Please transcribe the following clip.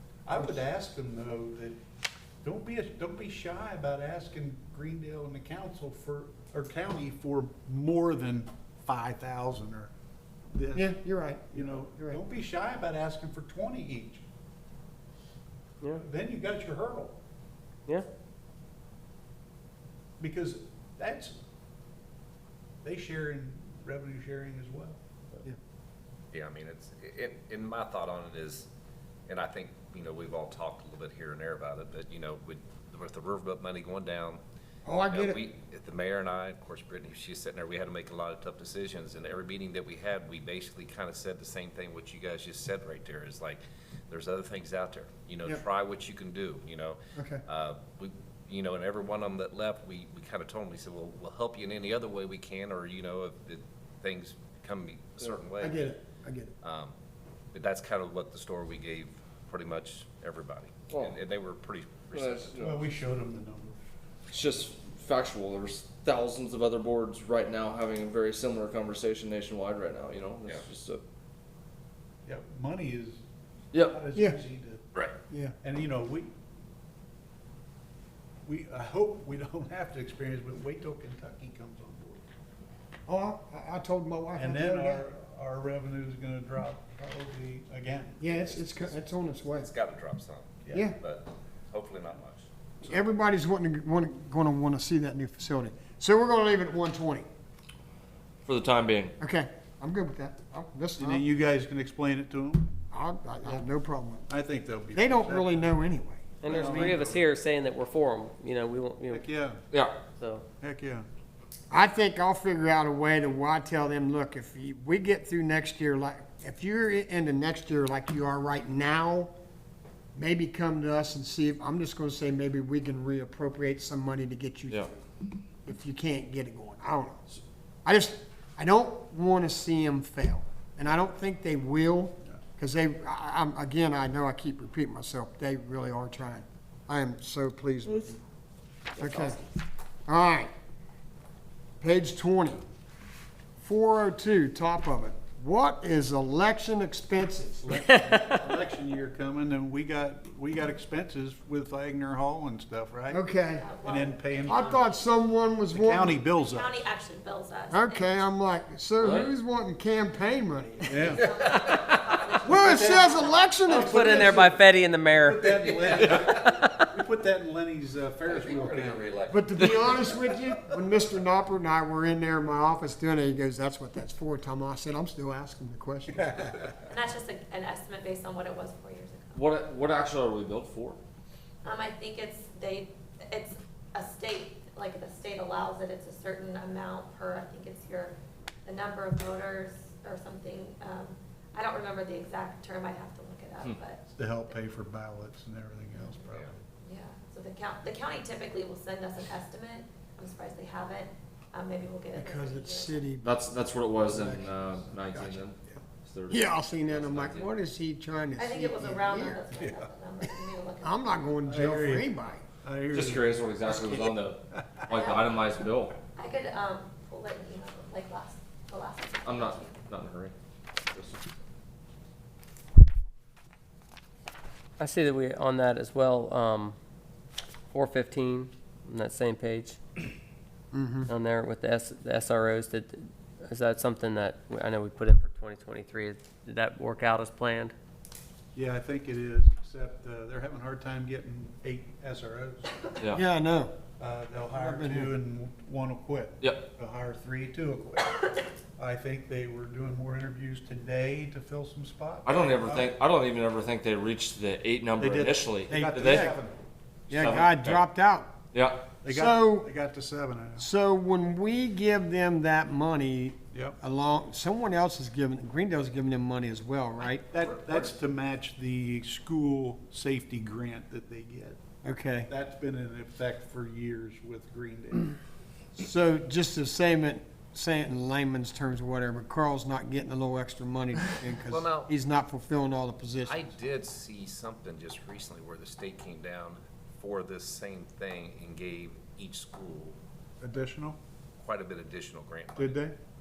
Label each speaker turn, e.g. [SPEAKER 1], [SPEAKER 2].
[SPEAKER 1] I would ask them though, that, don't be, don't be shy about asking Greendale and the council for, or county for more than five thousand or
[SPEAKER 2] Yeah,
[SPEAKER 1] this.
[SPEAKER 2] you're right.
[SPEAKER 1] You know,
[SPEAKER 2] You're right.
[SPEAKER 1] don't be shy about asking for twenty each.
[SPEAKER 3] Yeah.
[SPEAKER 1] Then you got your hurdle,
[SPEAKER 3] Yeah.
[SPEAKER 1] because that's, they share in revenue sharing as well.
[SPEAKER 4] Yeah, I mean, it's, and, and my thought on it is, and I think, you know, we've all talked a little bit here and there about it, but, you know, with, with the riverboat money going down.
[SPEAKER 2] Oh, I
[SPEAKER 4] you know,
[SPEAKER 2] get it.
[SPEAKER 4] we- The mayor and I, of course Brittany, she's sitting there, we had to make a lot of tough decisions, and every meeting that we had, we basically kind of said the same thing what you guys just said right there, is like, there's other things out there, you know,
[SPEAKER 2] Yep.
[SPEAKER 4] try what you can do, you know?
[SPEAKER 2] Okay.
[SPEAKER 4] Uh, we, you know, and every one of them that left, we, we kind of told them, we said, well, we'll help you in any other way we can, or, you know, if, if things come a certain way.
[SPEAKER 2] I get it. I get it.
[SPEAKER 4] Um, But that's kind of what the story we gave pretty much everybody. And
[SPEAKER 3] Oh.
[SPEAKER 4] and they were pretty
[SPEAKER 3] Well,
[SPEAKER 4] receptive.
[SPEAKER 3] it's, you know,
[SPEAKER 1] Well, we showed them the numbers.
[SPEAKER 3] it's just factual. There's thousands of other boards right now having a very similar conversation nationwide right now. You know, it's
[SPEAKER 4] Yeah.
[SPEAKER 3] just a
[SPEAKER 1] Yeah, money is
[SPEAKER 3] yeah.
[SPEAKER 1] not as
[SPEAKER 2] Yeah.
[SPEAKER 1] easy to.
[SPEAKER 4] Right.
[SPEAKER 2] Yeah.
[SPEAKER 1] And you know, we, we, I hope we don't have to experience, but wait till Kentucky comes on board.
[SPEAKER 2] Oh, I, I told my wife.
[SPEAKER 1] And
[SPEAKER 2] that the
[SPEAKER 1] then
[SPEAKER 2] other day.
[SPEAKER 1] our, our revenue is gonna drop probably again.
[SPEAKER 2] Yeah, it's, it's, co- it's on its way.
[SPEAKER 4] It's got to drop some,
[SPEAKER 2] Yeah.
[SPEAKER 4] but hopefully not much.
[SPEAKER 2] Everybody's wanting to, wanna, gonna wanna see that new facility. So we're gonna leave it at one twenty.
[SPEAKER 3] For the time being,
[SPEAKER 2] Okay, I'm good with that. I'll- This,
[SPEAKER 1] And then you guys can explain it to them?
[SPEAKER 2] I, I I have no problem with it.
[SPEAKER 1] I think they'll be.
[SPEAKER 2] They don't really know anyway.
[SPEAKER 5] And there's
[SPEAKER 1] Well,
[SPEAKER 5] three
[SPEAKER 1] I-
[SPEAKER 5] of us here saying that we're for them, you know, we won't, you know,
[SPEAKER 1] Heck, yeah,
[SPEAKER 3] yeah.
[SPEAKER 5] so.
[SPEAKER 1] heck, yeah.
[SPEAKER 2] I think I'll figure out a way to, why tell them, look, if you, we get through next year, like, if you're i- into next year like you are right now, maybe come to us and see if, I'm just gonna say maybe we can reappropriate some money to get you
[SPEAKER 3] Yeah.
[SPEAKER 2] through. If you can't get it going, I don't know. I just, I don't wanna see them fail, and I don't think they will, cause they, I, I'm, again, I know I keep repeating myself, they really are trying. I am so pleased with them. Okay, all right. Page 20, 402, top of it. What is election expenses?
[SPEAKER 1] Election year coming and we got, we got expenses with Wagner Hall and stuff, right?
[SPEAKER 2] Okay,
[SPEAKER 1] And then paying
[SPEAKER 2] I
[SPEAKER 1] for
[SPEAKER 2] thought someone was
[SPEAKER 1] county
[SPEAKER 2] wanting.
[SPEAKER 1] bills up.
[SPEAKER 6] County actually bills us.
[SPEAKER 2] Okay, I'm like, so
[SPEAKER 3] What?
[SPEAKER 2] who's wanting campaign money?
[SPEAKER 1] Yeah.
[SPEAKER 2] Well, it says election
[SPEAKER 5] Put in there
[SPEAKER 2] expenses,
[SPEAKER 5] by Fetty and the mayor.
[SPEAKER 1] Put that in Lenny- We put that in Lenny's uh, Ferris wheel account.
[SPEAKER 2] but to be honest with you, when Mr. Knopper and I were in there in my office doing it, he goes, that's what that's for, Tom. I said, I'm still asking the question.
[SPEAKER 6] And that's just a- an estimate based on what it was four years ago.
[SPEAKER 3] What what actually are we built for?
[SPEAKER 6] Um, I think it's, they, it's a state, like the state allows it, it's a certain amount per, I think it's your, the number of voters or something. Um, I don't remember the exact term, I'd have to look it
[SPEAKER 3] Hmm.
[SPEAKER 6] up, but,
[SPEAKER 1] To help pay for ballots and everything else probably.
[SPEAKER 6] yeah. So the count, the county typically will send us an estimate, I'm surprised they haven't, um, maybe we'll get it.
[SPEAKER 2] Because it's
[SPEAKER 6] next year.
[SPEAKER 2] city.
[SPEAKER 3] That's that's what it was in uh, nineteen
[SPEAKER 2] Gotcha.
[SPEAKER 3] then. It's 30.
[SPEAKER 2] Yeah, I seen that. I'm like, what is he trying to
[SPEAKER 6] I think it
[SPEAKER 2] see
[SPEAKER 6] was
[SPEAKER 2] in
[SPEAKER 6] around,
[SPEAKER 2] here?
[SPEAKER 6] that's what I thought the number, you need to look it up.
[SPEAKER 2] I'm not going to jail for
[SPEAKER 1] I hear you.
[SPEAKER 2] anybody.
[SPEAKER 1] I hear
[SPEAKER 3] Just
[SPEAKER 1] you.
[SPEAKER 3] curious what exactly was on the like the itemized bill.
[SPEAKER 6] I could, um, pull it, you know, like last, the last. one.
[SPEAKER 3] I'm not not in a hurry. Just-
[SPEAKER 5] I see that we, on that as well, um, four fifteen, on that same page. On there with the S, the SROs, did, is that something that, we- I know we put in for twenty twenty-three, did that work out as planned?
[SPEAKER 1] Yeah, I think it is, except uh, they're having a hard time getting eight SROs.
[SPEAKER 3] Yeah.
[SPEAKER 2] Yeah, I know.
[SPEAKER 1] Uh, They'll hire
[SPEAKER 2] I've been
[SPEAKER 1] two
[SPEAKER 2] here.
[SPEAKER 1] and one will quit.
[SPEAKER 3] Yep.
[SPEAKER 1] They'll hire three, two will quit. I think they were doing more interviews today to fill some spots.
[SPEAKER 3] I don't ever think I don't even ever think they reached the eight number
[SPEAKER 1] They did.
[SPEAKER 3] initially.
[SPEAKER 1] They got to
[SPEAKER 3] did they?
[SPEAKER 1] seven.
[SPEAKER 2] Yeah,
[SPEAKER 3] Seven.
[SPEAKER 2] guy
[SPEAKER 3] Okay.
[SPEAKER 2] dropped out.
[SPEAKER 3] Yeah.
[SPEAKER 1] They got,
[SPEAKER 2] So-
[SPEAKER 1] they got to seven. I know.
[SPEAKER 2] So when we give them that money
[SPEAKER 1] Yep.
[SPEAKER 2] along, someone else is giving, Greendale's giving them money as well, right?
[SPEAKER 1] That, that's to match the school safety grant that they get.
[SPEAKER 2] Okay,
[SPEAKER 1] That's been in effect for years with Greendale.
[SPEAKER 2] so just to say it, say it in layman's terms or whatever, Carl's not getting a little extra money
[SPEAKER 4] Well,
[SPEAKER 2] because
[SPEAKER 4] now-
[SPEAKER 2] he's not fulfilling all the
[SPEAKER 4] I
[SPEAKER 2] positions.
[SPEAKER 4] did see something just recently where the state came down for this same thing and gave each school
[SPEAKER 1] Additional,
[SPEAKER 4] quite a bit additional grant money.
[SPEAKER 1] did they?